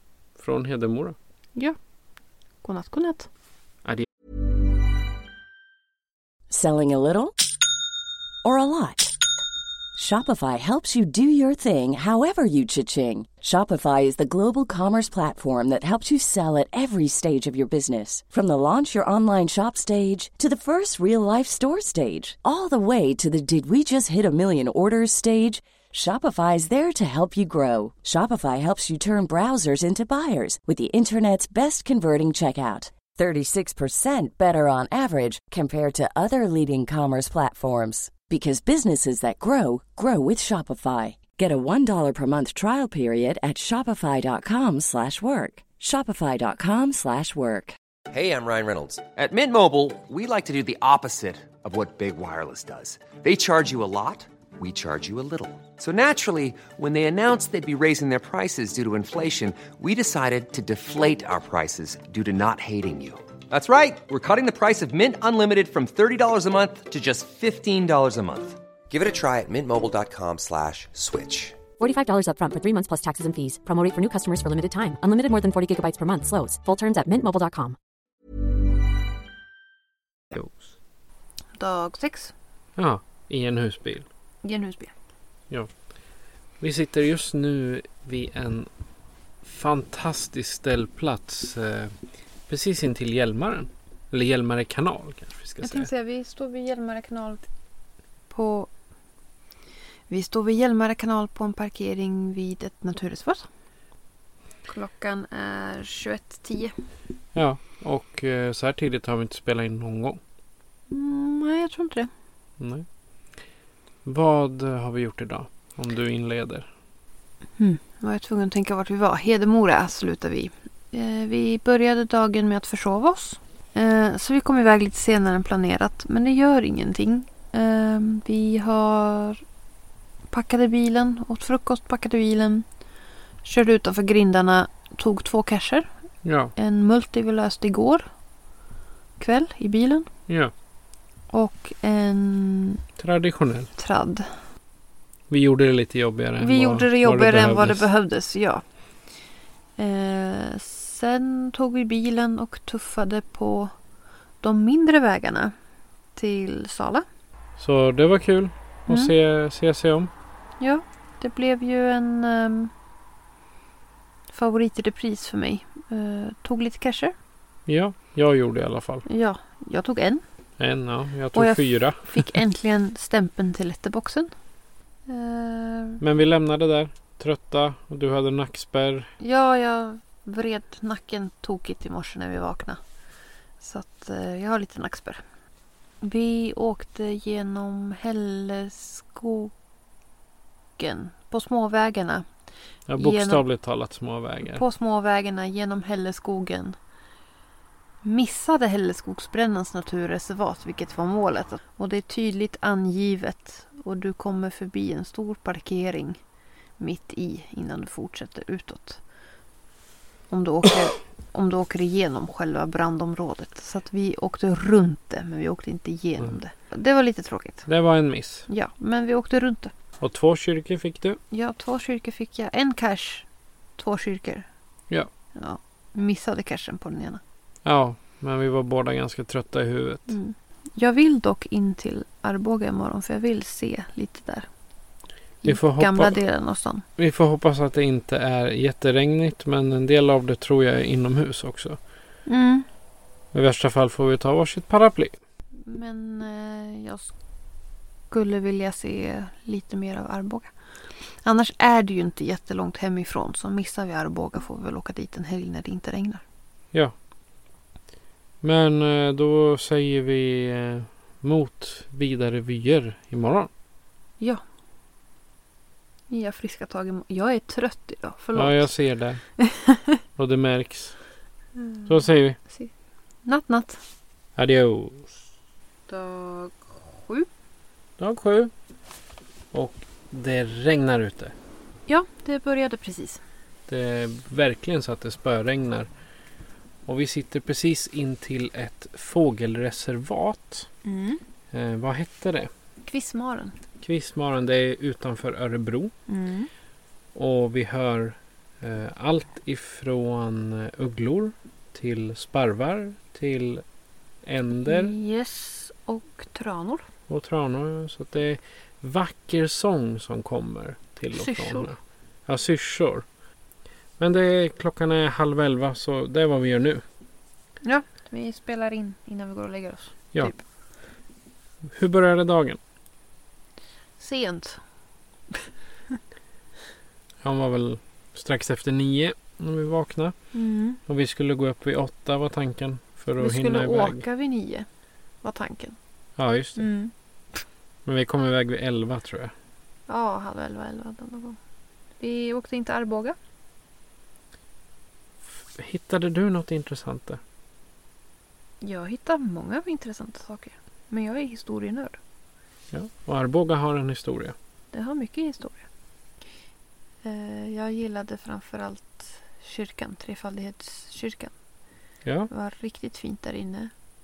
från Hedemora. godnatt, godnatt. Selling a little or a lot? Shopify helps you do your thing however you cha-ching. Shopify is the global commerce platform that helps you sell at every stage of your business. From the launch your online shop stage to the first real life store stage, all the way to the did we just hit a million orders stage. Shopify is there to help you grow. Shopify helps you turn browsers into buyers with the internet's best converting checkout. 36% better on average compared to other leading commerce platforms because businesses that grow grow with Shopify. Get a $1 per month trial period at shopify.com/work. shopify.com/work. Hey, I'm Ryan Reynolds. At Mint Mobile, we like to do the opposite of what Big Wireless does. They charge you a lot, we charge you a little. So naturally, when they announced they'd be raising their prices due to inflation, we decided to deflate our prices due to not hating you. That's right. We're cutting the price of Mint Unlimited from $30 a month to just $15 a month. Give it a try at mintmobile.com slash switch. $45 upfront for three months plus taxes and fees. Promo rate for new customers for limited time. Unlimited more than 40 gigabytes per month. Slows. Full terms at mintmobile.com. Dag sex. Ja, i en husbil. Genhusby. Vi sitter just nu vid en fantastisk ställplats eh, precis intill Hjälmaren. Eller Hjälmare kanal kanske vi ska Jag säga. tänkte säga, vi står vid Hjälmare kanal på... Vi står vid Hjälmare kanal på en parkering vid ett naturreservat. Klockan är 21.10. Ja, och eh, så här tidigt har vi inte spelat in någon gång. Mm, nej, jag tror inte det. Nej. Vad eh, har vi gjort idag? Om du inleder. Jag var tvungen att tänka vart vi var. Hedemora slutar vi. Eh, Vi började dagen med att försova oss. Eh, Så vi kom iväg lite senare än planerat. Men det gör ingenting. Eh, Vi har packade bilen, åt frukost, packade bilen. Körde utanför grindarna, tog två cacher. Ja, En multi vi löste igår kväll i bilen. ja. Och en Traditionell. tradd. Vi gjorde det lite jobbigare än Vi vad- gjorde Eh, det vad jobbigare än vad det behövdes. behövdes, ja. Eh, sen tog vi bilen och tuffade på de mindre vägarna till Sala. Så det var kul att Mm. se, se sig om. Ja, det blev ju en um, favorit i repris för mig. Eh, tog lite cacher. Ja, jag gjorde i alla fall. Ja, jag tog en. En, ja. Jag tog Och jag- fyra. Fick äntligen stämpeln till letterboxen. Eh, Men vi lämnade där. Trötta och du hade nackspärr. Ja, jag vred nacken tokigt i morse när vi vaknade. Så att eh, jag har lite nackspärr. Vi åkte genom Hälleskogen. På småvägarna. Ja, Genom- bokstavligt talat små vägar. På småvägarna genom Hälleskogen. Missade Hälleskogsbrännans naturreservat, vilket var målet. Och det är tydligt angivet. Och du kommer förbi en stor parkering mitt i innan du fortsätter utåt. Om du åker, om du åker igenom själva brandområdet. Så att vi åkte runt det, men vi åkte inte igenom Mm. det. Det var lite tråkigt. Det var en miss. Ja, men vi åkte runt det. Och två kyrkor fick du. Ja, två kyrkor fick jag. En cash, två kyrkor. Ja. ja. Missade cashen på den ena. Ja, men vi var båda ganska trötta i huvudet. Mm. Jag vill dock in till Arboga imorgon för jag vill se lite där. Vi får, Gamla hoppa, delen av stan. vi får hoppas att det inte är jätteregnigt. Men en del av det tror jag är inomhus också. Mm. I värsta fall får vi ta varsitt paraply. Men eh, jag skulle vilja se lite mer av Arboga. Annars är det ju inte jättelångt hemifrån så missar vi Arboga får vi väl åka dit en helg när det inte regnar. Men eh, då säger vi eh, mot vidare vyer imorgon. Ja, friska tag imorgon. Jag är trött idag, förlåt. Ja, jag ser det. Och det märks. Mm. Så säger vi. Natt, natt. Adios. Dag Dag sju. Och det regnar ute. Ja, det började precis. Det är verkligen så att det spöregnar. Och vi sitter precis in till ett fågelreservat. Mm. Eh, vad hette det? Kvissmaren. Kvistmaren, det är utanför Örebro. Mm. Och vi hör eh, allt ifrån eh, ugglor till sparvar till Mm. änder Yes, och tranor. och tranor. Så att det är vacker sång som kommer till och från. Syrsor. här. Ja, syrsor. Men det är, klockan är halv elva så det är vad vi gör nu. Vi spelar in innan vi går och lägger oss. Ja. Typ. Hur började dagen? Sent. Han var väl strax efter nio när vi vaknade. Mm. Och vi skulle gå upp vid åtta var tanken. För att Vi hinna skulle iväg. åka Mm. vid nio, var tanken. Ja, just det. Men vi kom iväg vid elva tror jag. Ja, halv elva, elva någon gång. Vi åkte inte Arboga. F- Hittade du något intressant där? Jag hittar många intressanta saker. Men jag är historienörd. Ja. Och Arboga har en historia. Det har mycket historia. Eh, Jag gillade framförallt kyrkan, trefaldighetskyrkan. Ja. Det var riktigt fint där inne.